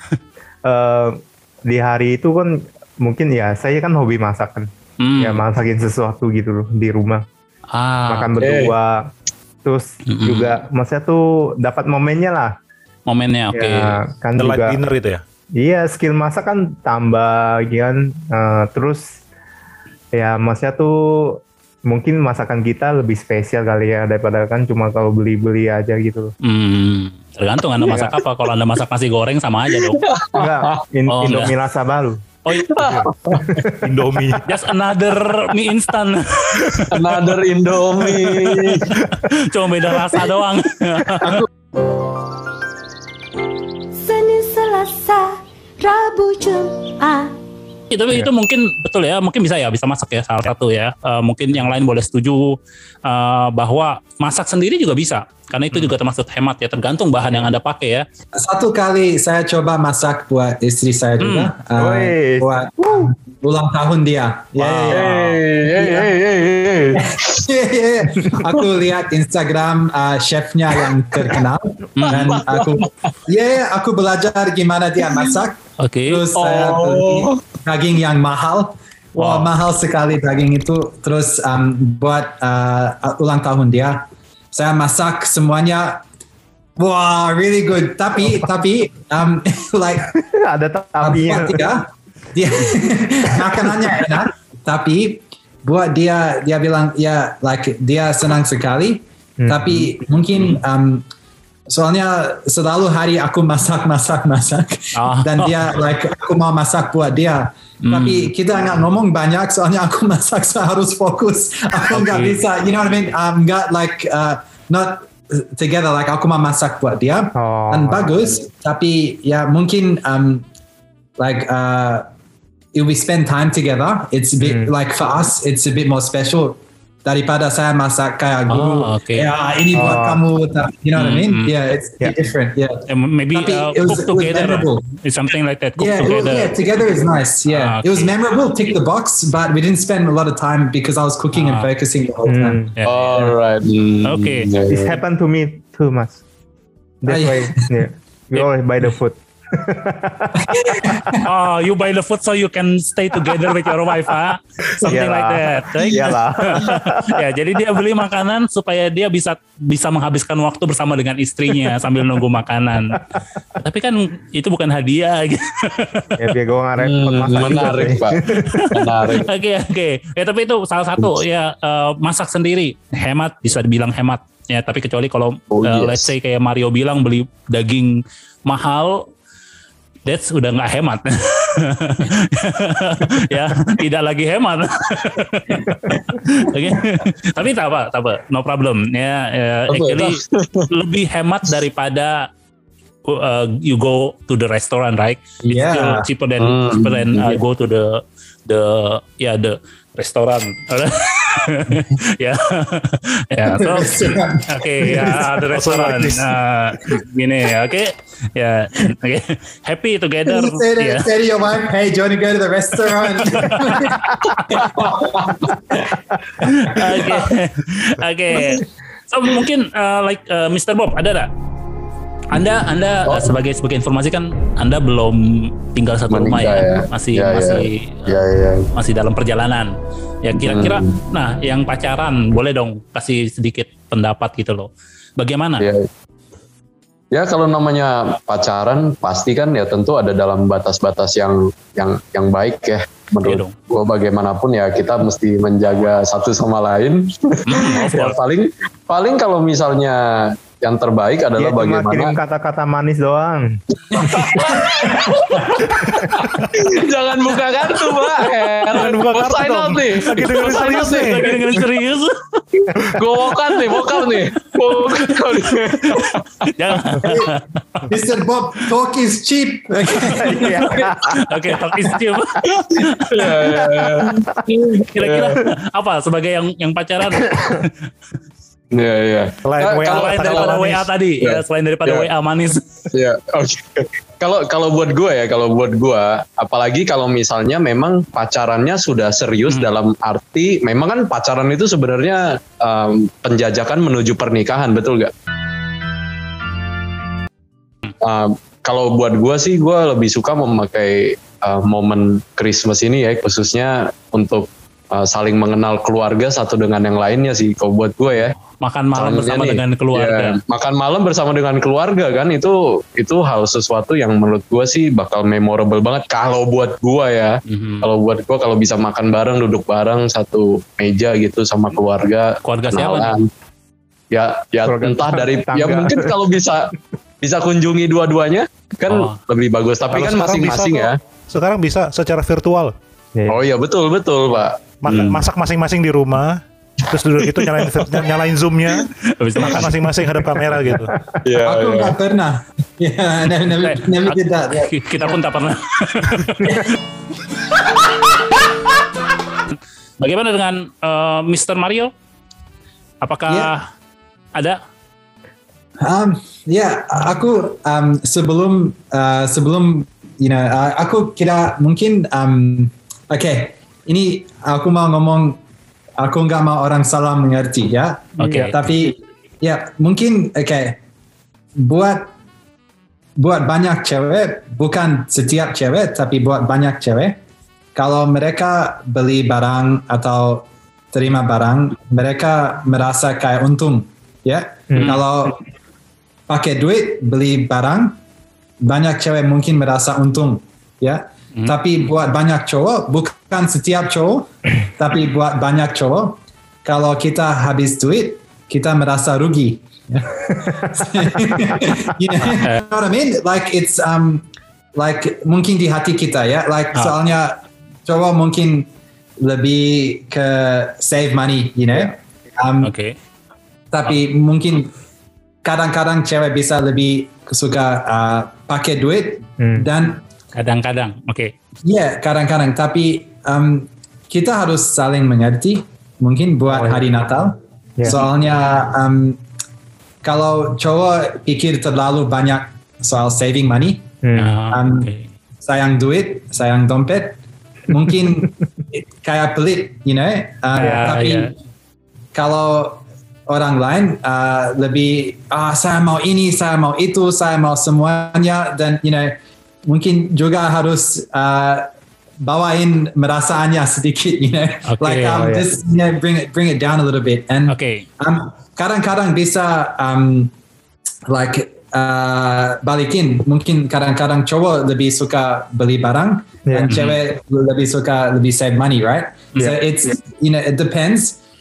Eh, di hari itu kan mungkin ya saya kan hobi masak kan. Hmm. Ya masakin sesuatu gitu loh di rumah. Ah, Makan berdua. Terus Mm-mm. juga maksudnya tuh dapat momennya lah. momennya oke. Ya kan The juga. dinner itu ya. Iya, skill masak kan tambah gitu kan. Eh, terus ya maksudnya tuh mungkin masakan kita lebih spesial kali ya daripada kan cuma kalau beli-beli aja gitu. Hmm, tergantung Anda masak apa. Kalau Anda masak nasi goreng sama aja dong. Enggak, in- Oh, Indomie rasa baru. Oh, iya. Indomie. just another mie instan. Another Indomie. Cuma beda rasa doang. Senin, Selasa, Rabu, Jumat. Ya, tapi itu mungkin betul ya, mungkin bisa ya, bisa masak ya salah satu ya. Eh, mungkin yang lain boleh setuju eh, bahwa masak sendiri juga bisa, karena itu juga termasuk hemat ya, tergantung bahan yang anda pakai ya. Satu kali saya coba masak buat istri saya juga. uh, buat ulang tahun dia. Hey. Ya, ya, ya. Aku lihat Instagram uh, chefnya yang terkenal dan aku ya ya, aku belajar gimana dia masak. Oke. Terus saya Oh. beli daging yang mahal. Wah, Wow. mahal sekali daging itu. Terus um, buat uh, ulang tahun dia, saya masak semuanya. Wah, really good. Tapi tapi um, like Ada buat tapinya. dia, dia makanannya enak, tapi buat dia dia bilang ya like dia senang sekali, tapi mungkin um, soalnya selalu hari aku masak masak masak Ah. dan dia like aku mau masak buat dia. Tapi kita nggak ngomong banyak soalnya aku masak saya harus fokus. Aku nggak Okay. bisa, you know what I mean? Um, nggak like uh, not together like aku mau masak buat dia Oh. dan bagus. Tapi ya mungkin um, like uh, if we spend time together, it's a bit like for us, it's a bit more special daripada saya masak kayak guru. Oh, okay. Ya ini buat Oh. kamu, tapi- you know what I mean? Mm, mm. Yeah, it's Yeah. different. Yeah. Eh, maybe Tapi uh, it was- cook it was together. memorable. It's something like that. Cook Yeah, it was- together. yeah, together is nice. Yeah, Ah, it was okay. memorable. Tick the box, but we didn't spend a lot of time because I was cooking Ah. and focusing the whole time. Hmm. Yeah. Alright. Hmm, Okay. ya, It ya. happened to me too much. That's Ah, why yeah. yeah, we always buy the food. Oh, you buy the food so you can stay together with your wife, ah? Something like that. right? Iyalah. ya, jadi dia beli makanan supaya dia bisa bisa menghabiskan waktu bersama dengan istrinya sambil nunggu makanan. Tapi kan itu bukan hadiah. gitu. ya biar gue nggak repot Hmm, menarik pak. Menarik. Oke oke. Ya tapi itu salah satu ya eh, masak sendiri hemat bisa dibilang hemat. Ya tapi kecuali kalau Oh, yes. let's say kayak Mario bilang beli daging mahal That's udah nggak hemat, ya tidak lagi hemat. Oke, tapi tak apa, tak apa, no problem. Ya, ya, actually lebih hemat daripada uh, you go to the restaurant, right? It's Yeah. still cheaper than Hmm, cheaper than uh, iya. go to the the ya the restoran. ya, ya. So, oke, ya the restoran. Nah, gini, oke, ya, oke. Happy together. say, to, ya. say to your wife, hey, do you want to go to the restaurant? Oke, oke. So mungkin uh, like uh, Mr. Bob ada nggak? Anda Anda uh, sebagai sebagai informasi kan Anda belum tinggal satu rumah Menikah ya, ya. masih Ya, ya. masih Ya ya. masih dalam perjalanan. Ya kira-kira, Hmm. nah yang pacaran boleh dong kasih sedikit pendapat gitu loh. Bagaimana? Ya. Ya kalau namanya pacaran pasti kan ya tentu ada dalam batas-batas yang yang yang baik ya menurut dong. gua bagaimanapun ya kita mesti menjaga satu sama lain. Hmm, ya paling paling kalau misalnya yang terbaik adalah cuma kirim bagaimana kata-kata manis doang. jangan buka kartu pak Jangan buka kartu sign out nih Lagi dengerin serius nih. Lagi dengerin serius. gue vokat nih vokat nih. Jangan. Mr. Bob, talk is cheap. Iya. Oke, talk is cheap. Iya, iya. Kira-kira apa sebagai yang yang pacaran Iya, iya. Selain Nah, WA, kalau- selain daripada manis. WA tadi, Iya. ya selain daripada Iya. WA manis. Iya, oke. Kalau kalau buat gue ya, kalau buat gue, apalagi kalau misalnya memang pacarannya sudah serius dalam arti, memang kan pacaran itu sebenarnya em, penjajakan menuju pernikahan, betul gak? Em, kalau buat gue sih, gue lebih suka memakai eh, momen Christmas ini ya, khususnya untuk eh, saling mengenal keluarga satu dengan yang lainnya sih. Kalau buat gue ya. Makan malam Soalnya bersama nih, dengan keluarga. ya, makan malam bersama dengan keluarga kan itu itu hal sesuatu yang menurut gue sih bakal memorable banget kalau buat gue ya. Mhm. Kalau buat gue kalau bisa makan bareng, duduk bareng satu meja gitu sama keluarga. Keluarga siapa? Ya, ya Keluarga entah dari tetangga. ya mungkin kalau bisa bisa kunjungi dua-duanya kan Oh. lebih bagus. Tapi Kalau kan masing-masing ya. Sekarang bisa secara virtual. Oh iya betul betul pak. Ma- Hmm. Masak masing-masing di rumah. Terus duduk itu nyalain nyalain zoomnya, makan masing-masing hadap kamera gitu. Iya. Aku iya. nggak pernah. Ya, never, Eh, never ak- did that. Yeah. Kita pun tak pernah. Bagaimana dengan eh, Mr. Mario? Apakah Ya. ada? Um, ya, aku um, sebelum uh, sebelum you know, uh, aku kira mungkin um, oke, okay, ini aku mau ngomong, aku nggak mau orang salah mengerti ya. Oke. Tapi ya mungkin oke, okay, buat buat banyak cewek, bukan setiap cewek, tapi buat banyak cewek, kalau mereka beli barang atau terima barang, mereka merasa kayak untung, ya. Kalau pakai duit beli barang, banyak cewek mungkin merasa untung, ya. Tapi buat banyak cowok, bukan setiap cowok, tapi buat banyak cowok, kalau kita habis duit, kita merasa rugi. you know, you know what I mean? Like it's um like mungkin di hati kita ya, like Ah. soalnya cowok mungkin lebih ke save money, you know. Um, Oke. tapi mungkin kadang-kadang cewek bisa lebih suka uh, pakai duit Hmm. dan Kadang-kadang. Oke. ya kadang-kadang tapi um, kita harus saling mengerti mungkin buat Oh, hari Natal Ya. soalnya um, kalau cowok pikir terlalu banyak soal saving money Hmm. Ah, Um, oke. sayang duit sayang dompet mungkin kayak pelit you know Uh, Ya, tapi ya. kalau orang lain uh, lebih ah saya mau ini saya mau itu saya mau semuanya dan you know mungkin juga harus uh, bawain merasaannya sedikit you know Oke, like um, oh, ya. just you know, bring it bring it down a little bit and Oke. um, kadang-kadang bisa um, like uh, balikin mungkin kadang-kadang cowok lebih suka beli barang Yeah. dan cewek lebih suka lebih save money right so Yeah. it's you know it depends